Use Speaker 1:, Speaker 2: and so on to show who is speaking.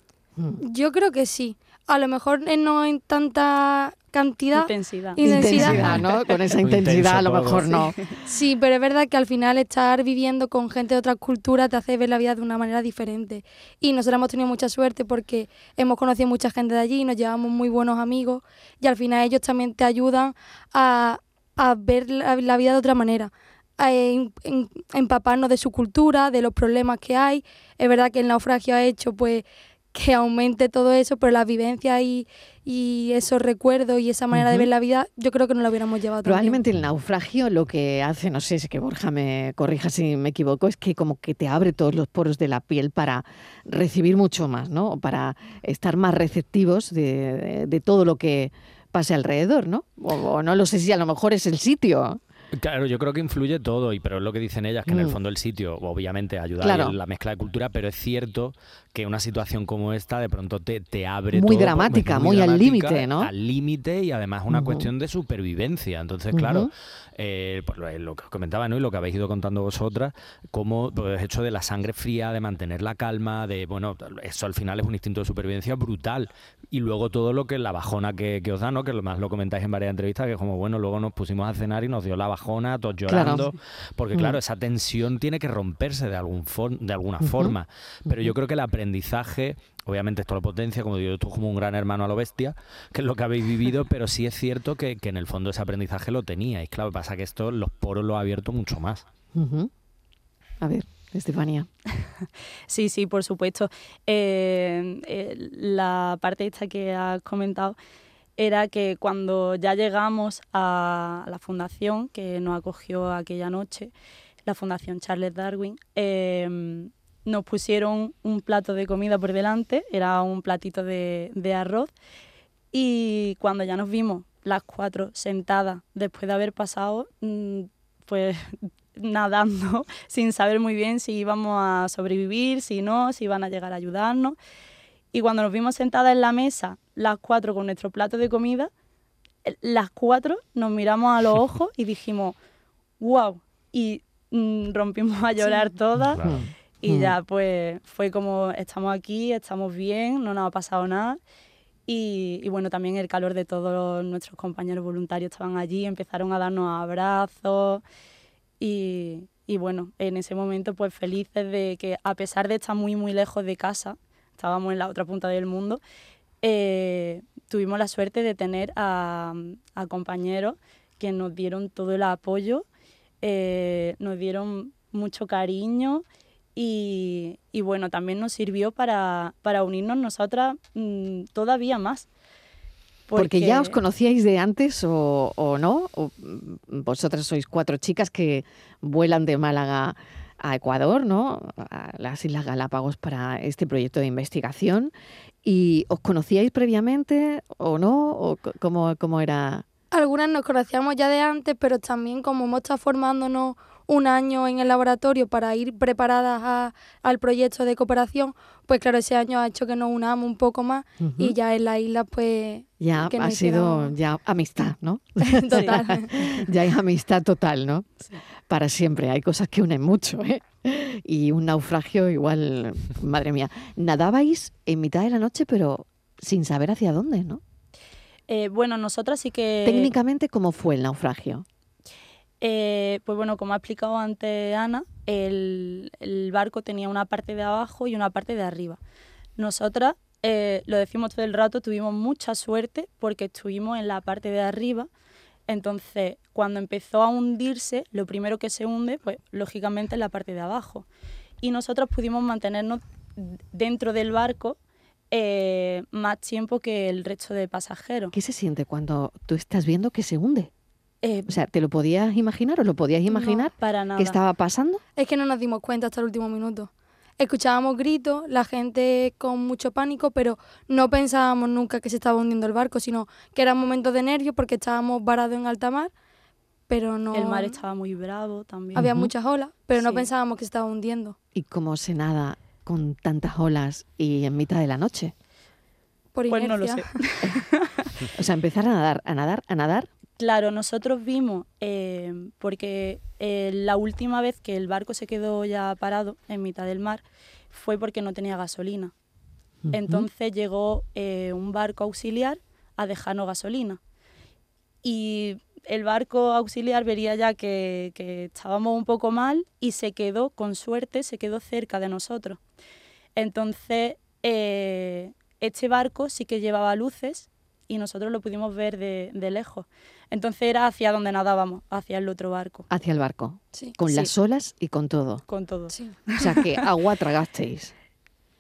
Speaker 1: Yo creo que sí. A lo mejor no en tanta cantidad.
Speaker 2: Intensidad.
Speaker 3: Intensidad, ¿no? Con esa intensidad a lo mejor no.
Speaker 1: Sí, pero es verdad que al final estar viviendo con gente de otras culturas te hace ver la vida de una manera diferente. Y nosotros hemos tenido mucha suerte porque hemos conocido mucha gente de allí, y nos llevamos muy buenos amigos y al final ellos también te ayudan a, ver la, vida de otra manera. A empaparnos de su cultura, de los problemas que hay. Es verdad que el naufragio ha hecho pues que aumente todo eso, pero la vivencia y, y esos recuerdos y esa manera de ver la vida, yo creo que no lo hubiéramos llevado.
Speaker 3: Probablemente el naufragio lo que hace, no sé, si que Borja me corrija si me equivoco, es que como que te abre todos los poros de la piel para recibir mucho más, ¿no? Para estar más receptivos de, de, todo lo que pase alrededor, ¿no? O, no lo sé si a lo mejor es el sitio.
Speaker 4: Claro, yo creo que influye todo, y pero es lo que dicen ellas, que en el mm. fondo el sitio, obviamente, ayuda a la mezcla de cultura, pero es cierto que una situación como esta de pronto te, te abre
Speaker 3: muy dramática, muy, al límite, ¿no?
Speaker 4: Al límite y además una cuestión de supervivencia. Entonces, claro, eh, pues lo, que os comentaba, ¿no? Y lo que habéis ido contando vosotras, como pues, hecho de la sangre fría, de mantener la calma, de, bueno, eso al final es un instinto de supervivencia brutal. Y luego todo lo que la bajona que, os da, ¿no? Que lo más lo comentáis en varias entrevistas, que como, bueno, luego nos pusimos a cenar y nos dio la bajona, todos llorando, porque claro, mm. esa tensión tiene que romperse de, algún de alguna forma. Pero yo creo que la aprendizaje, obviamente esto lo potencia, como digo, tú como un gran hermano a lo bestia, que es lo que habéis vivido, pero sí es cierto que, en el fondo ese aprendizaje lo teníais. Claro, pasa que esto los poros lo ha abierto mucho más.
Speaker 3: A ver. Estefanía.
Speaker 2: Sí, sí, por supuesto. Eh, eh, la parte esta que has comentado era que cuando ya llegamos a la fundación que nos acogió aquella noche, la Fundación Charles Darwin, eh, nos pusieron un plato de comida por delante, era un platito de, arroz, y cuando ya nos vimos las cuatro sentadas después de haber pasado, mm, pues nadando sin saber muy bien si íbamos a sobrevivir, si no, si iban a llegar a ayudarnos. Y cuando nos vimos sentadas en la mesa, las cuatro con nuestro plato de comida, las cuatro nos miramos a los ojos y dijimos, wow. Y mm, rompimos a llorar todas. Y ya mm. pues fue como, estamos aquí, estamos bien, no nos ha pasado nada. Y, bueno, también el calor de todos nuestros compañeros voluntarios estaban allí, empezaron a darnos abrazos y, y, bueno, en ese momento pues felices de que a pesar de estar muy muy lejos de casa, estábamos en la otra punta del mundo, eh, tuvimos la suerte de tener a, a compañeros que nos dieron todo el apoyo, eh, nos dieron mucho cariño y, y, bueno, también nos sirvió para, para unirnos nosotras mmm, todavía más.
Speaker 3: Porque... ya os conocíais de antes o, o no. O, vosotras sois cuatro chicas que vuelan de Málaga a Ecuador, ¿no? A las Islas Galápagos para este proyecto de investigación. ¿Y os conocíais previamente o no? ¿O cómo, cómo era?
Speaker 1: Algunas nos conocíamos ya de antes, pero también como hemos estado formándonos un año en el laboratorio para ir preparadas a, al proyecto de cooperación, pues claro, ese año ha hecho que nos unamos un poco más uh -huh. y ya en la isla pues...
Speaker 3: Ya
Speaker 1: que
Speaker 3: ha sido ya amistad, ¿no?
Speaker 1: total.
Speaker 3: ya es amistad total, ¿no? Sí. Para siempre. Hay cosas que unen mucho, ¿eh? Y un naufragio igual, madre mía. Nadabais en mitad de la noche, pero sin saber hacia dónde, ¿no?
Speaker 2: Eh, bueno, nosotras sí que...
Speaker 3: Técnicamente, ¿cómo fue el naufragio?
Speaker 2: Eh, pues bueno, como ha explicado antes Ana, el, barco tenía una parte de abajo y una parte de arriba. Nosotras, eh, lo decimos todo el rato, tuvimos mucha suerte porque estuvimos en la parte de arriba. Entonces, cuando empezó a hundirse, lo primero que se hunde, pues lógicamente es la parte de abajo. Y nosotros pudimos mantenernos dentro del barco eh, más tiempo que el resto de pasajeros.
Speaker 3: ¿Qué se siente cuando tú estás viendo que se hunde? Eh, o sea, ¿te lo podías imaginar o lo podías imaginar
Speaker 2: no, para nada.
Speaker 3: que estaba pasando?
Speaker 1: Es que no nos dimos cuenta hasta el último minuto. Escuchábamos gritos, la gente con mucho pánico, pero no pensábamos nunca que se estaba hundiendo el barco, sino que eran momentos de nervios porque estábamos varados en alta mar, pero no...
Speaker 2: El mar estaba muy bravo también.
Speaker 1: Había uh -huh. muchas olas, pero sí. no pensábamos que se estaba hundiendo.
Speaker 3: ¿Y cómo se nada con tantas olas y en mitad de la noche?
Speaker 1: Por
Speaker 2: pues
Speaker 1: inercia.
Speaker 2: no lo sé.
Speaker 3: o sea, empezar a nadar, a nadar, a nadar
Speaker 2: Claro, nosotros vimos, eh, porque eh, la última vez que el barco se quedó ya parado en mitad del mar fue porque no tenía gasolina. Uh -huh. Entonces llegó eh, un barco auxiliar a dejarnos gasolina. Y el barco auxiliar vería ya que, que estábamos un poco mal y se quedó, con suerte, se quedó cerca de nosotros. Entonces, este barco sí que llevaba luces y nosotros lo pudimos ver de, de, lejos. Entonces era hacia donde nadábamos, hacia el otro barco.
Speaker 3: Hacia el barco.
Speaker 1: Sí.
Speaker 3: Con
Speaker 2: Sí.
Speaker 3: las olas y con todo.
Speaker 2: Con todo.
Speaker 1: Sí.
Speaker 3: O sea que agua tragasteis.